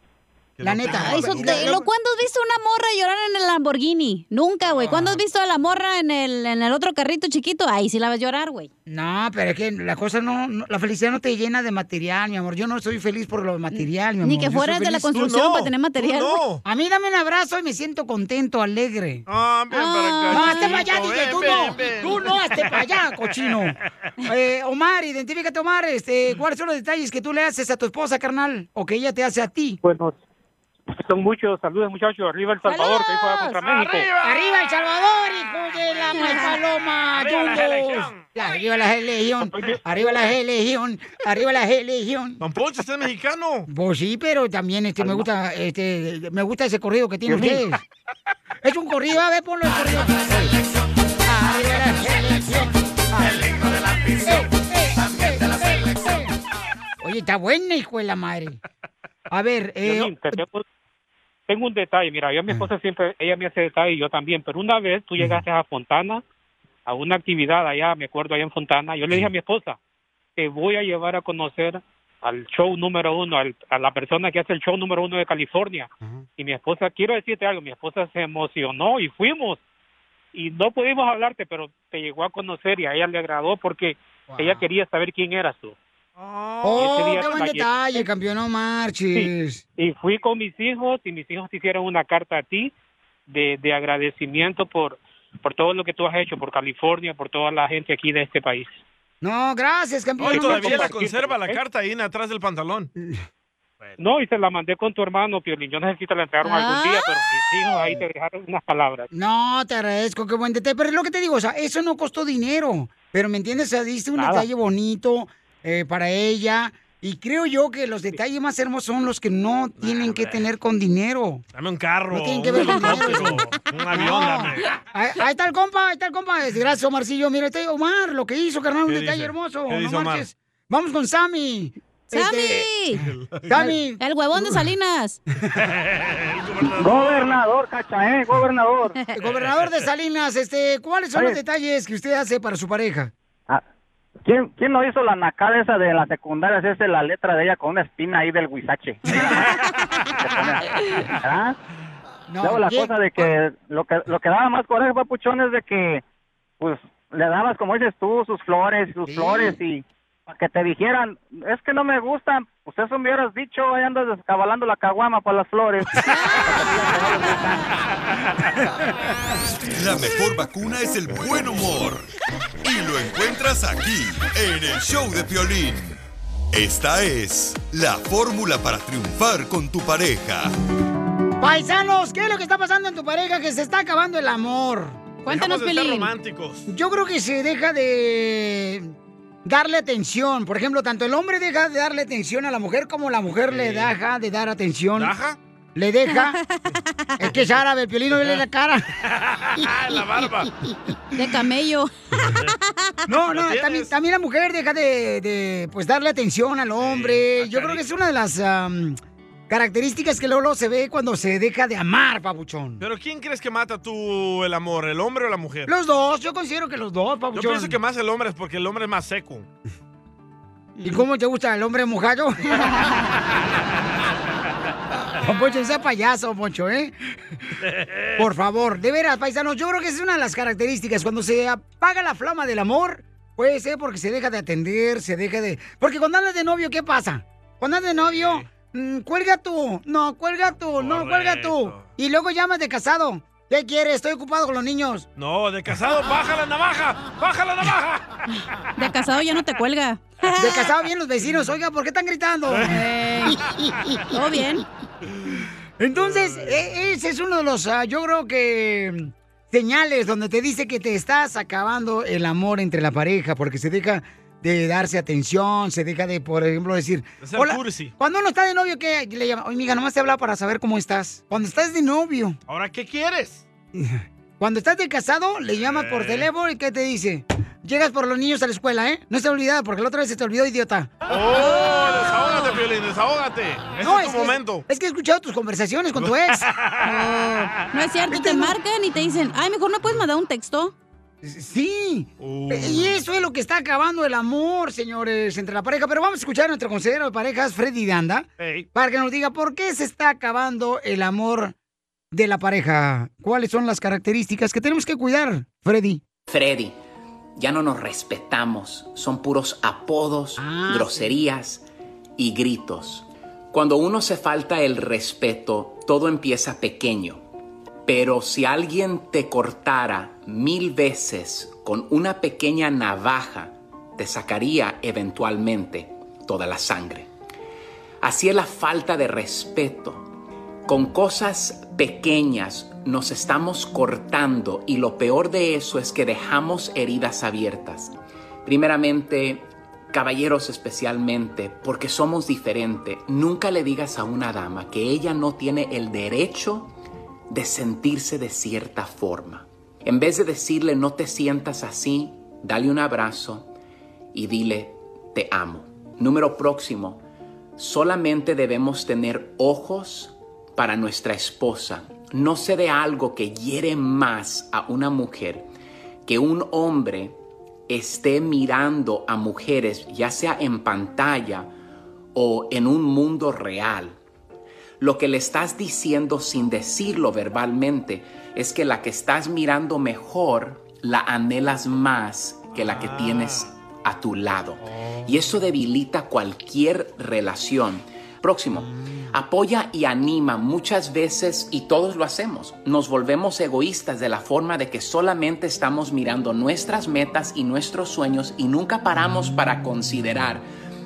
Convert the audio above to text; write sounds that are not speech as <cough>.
La neta. Ay, Sotelo, ¿cuándo has visto una morra llorar en el Lamborghini? Nunca, güey. ¿Cuándo has visto a la morra en el, en el otro carrito chiquito? Ahí sí la vas a llorar, güey. No, pero es que la cosa no, no- la felicidad no te llena de material, mi amor. Yo no soy feliz por lo material, mi amor. Ni que Yo soy fueras de la feliz- construcción Tú no, para tener material, tú no. güey. A mí dame un abrazo y me siento contento, alegre. Ah, ven para acá, No, hazte para allá, chiquito, dije, ven, tú ven, no. ven. Tú no, hazte para allá, cochino. Eh, Omar, identifícate, Omar. Este, ¿Cuáles son los detalles que tú le haces a tu esposa, carnal? O que ella te hace a ti. Bueno, son muchos. Saludos, muchachos. Arriba El Salvador, que hoy juega contra México. ¡Arriba El Salvador, hijo de la mal paloma! Arriba la ¡Yundos! selección. ¡Arriba la legión! ¡Arriba la legión! ¡Arriba la legión! Don Poncho, usted es mexicano. Pues sí, pero también este, me gusta este, me gusta ese corrido que tiene Piolín. ustedes. Es un corrido, a ver, ponlo el corrido. Arriba la selección. Eh, eh, eh, eh, eh. Oye, está buena, hijo de la madre. A ver, eh, Ah. Violín, te tengo, tengo un detalle. Mira, yo a mi esposa siempre, ella me hace detalle y yo también. Pero una vez tú llegaste a Fontana, a una actividad allá, me acuerdo, allá en Fontana. Yo le dije a mi esposa, te voy a llevar a conocer al show número uno, al- a la persona que hace el show número uno de California. Y mi esposa, quiero decirte algo, mi esposa se emocionó y fuimos. Y no pudimos hablarte, pero te llegó a conocer y a ella le agradó porque ella quería saber quién eras tú. oh, este ese día qué buen la- detalle, campeón, no marches. Y fui con mis hijos y mis hijos te hicieron una carta a ti de, de agradecimiento por, por todo lo que tú has hecho, por California, por toda la gente aquí de este país. No, gracias, campeón. Hoy no Eh. todavía la marches. conserva la carta ahí en atrás del <laughs> pantalón. No, y se la mandé con tu hermano, Piolín. Yo no sé si te la entregaron algún día, pero mis hijos ahí te dejaron unas palabras. No, te agradezco, qué buen detalle. Pero es lo que te digo, o sea, eso no costó dinero. Pero me entiendes, o sea, diste un Nada. detalle bonito eh, para ella. Y creo yo que los detalles más hermosos son los que no tienen que tener con dinero. Dame un carro. No tienen que un ver con helicóptero, Un avión, dame. Ahí, ahí está el compa, ahí está el compa. Gracias, Omarcillo. Mira, este Omar, lo que hizo, carnal, un ¿Qué detalle dice? hermoso. ¿Qué No dice Omar? marches. Vamos con Sammy. ¡Sammy! Este, Sammy. El <laughs> huevón de Salinas. Gobernador, cacha, ¿eh? Gobernador. <laughs> Gobernador de Salinas, este, ¿cuáles son los Oye. detalles que usted hace para su pareja? Ah, ¿Quién, ¿Quién no hizo la nacada esa de la secundaria? Hacerse la letra de ella con una espina ahí del <laughs> huizache. ¿Verdad? No, Luego la ¿quién? cosa de que lo que lo que daba más coraje, papuchón, es de que pues le dabas, como dices tú, sus flores, sus Sí. flores y para que te dijeran, es que no me gustan, pues eso me hubieras dicho, ahí andas descabalando la caguama para las <laughs> <laughs> flores. La mejor vacuna es el buen humor. Y lo encuentras aquí, en el show de Piolín. Esta es la fórmula para triunfar con tu pareja. Paisanos, ¿qué es lo que está pasando en tu pareja que se está acabando el amor? Cuéntanos, Dejamos de estar Pelín. románticos. Yo creo que se deja de darle atención. Por ejemplo, tanto el hombre deja de darle atención a la mujer como la mujer le deja de dar atención. ¿Daja? Le deja. es que es árabe, el piolino vele la cara. <laughs> la barba. De <laughs> camello. No, no, también, también la mujer deja de, de, pues darle atención al ah, hombre. Yo creo que es una de las am, características que luego luego se ve cuando se deja de amar, papuchón. ¿Pero quién crees que mata tú el amor, el hombre o la mujer? Los dos, yo considero que los dos, Yo papuchón. pienso que más el hombre es porque el hombre es más seco. ¿Y cómo te gusta el hombre mojado? <laughs> <laughs> Don Poncho, no sea payaso, don Poncho, ¿eh? <laughs> Por favor, de veras, paisanos, yo creo que esa es una de las características. Cuando se apaga la flama del amor, puede ser porque se deja de atender, se deja de... Porque cuando andas de novio, ¿qué pasa? Cuando andas de novio, mm, cuelga tú, no, cuelga tú, no, cuelga tú. Y luego llamas de casado. ¿Qué quieres? Estoy ocupado con los niños. No, de <laughs> casado, baja la navaja, baja la navaja. De casado ya no te cuelga. De casado bien los vecinos. Oiga, ¿por qué están gritando? Eh, todo bien. Entonces, e- ese es uno de los, ah, yo creo que, señales donde te dice que te estás acabando el amor entre la pareja, porque se deja de darse atención, se deja de, por ejemplo, decir... Hacer cursi. Cuando uno está de novio, ¿qué le llama? Oye, mija, nomás te habla para saber cómo estás. Cuando estás de novio. Ahora, ¿qué quieres? Cuando estás de casado, le llamas por Eh. teléfono y ¿qué te dice? Llegas por los niños a la escuela, ¿eh? No se olvidado, porque la otra vez se te olvidó, idiota. ¡Oh! Desahógate, Piolín, desahógate. Ese es tu que- momento. es que he escuchado tus conversaciones con tu <laughs> ex. No es cierto, te marcan y te dicen, ay, mejor no puedes mandar un texto. Sí. Uh. E-, Y eso es lo que está acabando el amor, señores, entre la pareja. Pero vamos a escuchar a nuestro consejero de parejas, Freddy Danda, para que nos diga por qué se está acabando el amor de la pareja. ¿Cuáles son las características que tenemos que cuidar, Freddy? Freddy, ya no nos respetamos. Son puros apodos, groserías y gritos. Cuando uno se falta el respeto, todo empieza pequeño. Pero si alguien te cortara mil veces con una pequeña navaja, te sacaría eventualmente toda la sangre. Así es la falta de respeto. Con cosas pequeñas nos estamos cortando y lo peor de eso es que dejamos heridas abiertas. Primeramente, caballeros especialmente, porque somos diferentes, nunca le digas a una dama que ella no tiene el derecho de sentirse de cierta forma. En vez de decirle no te sientas así, dale un abrazo y dile te amo. Número próximo, solamente debemos tener ojos para nuestra esposa. No se dé algo que hiere más a una mujer que un hombre esté mirando a mujeres, ya sea en pantalla o en un mundo real. Lo que le estás diciendo sin decirlo verbalmente es que la que estás mirando mejor la anhelas más que la que tienes a tu lado. Y eso debilita cualquier relación. Próximo, apoya y anima muchas veces y todos lo hacemos. Nos volvemos egoístas de la forma de que solamente estamos mirando nuestras metas y nuestros sueños y nunca paramos para considerar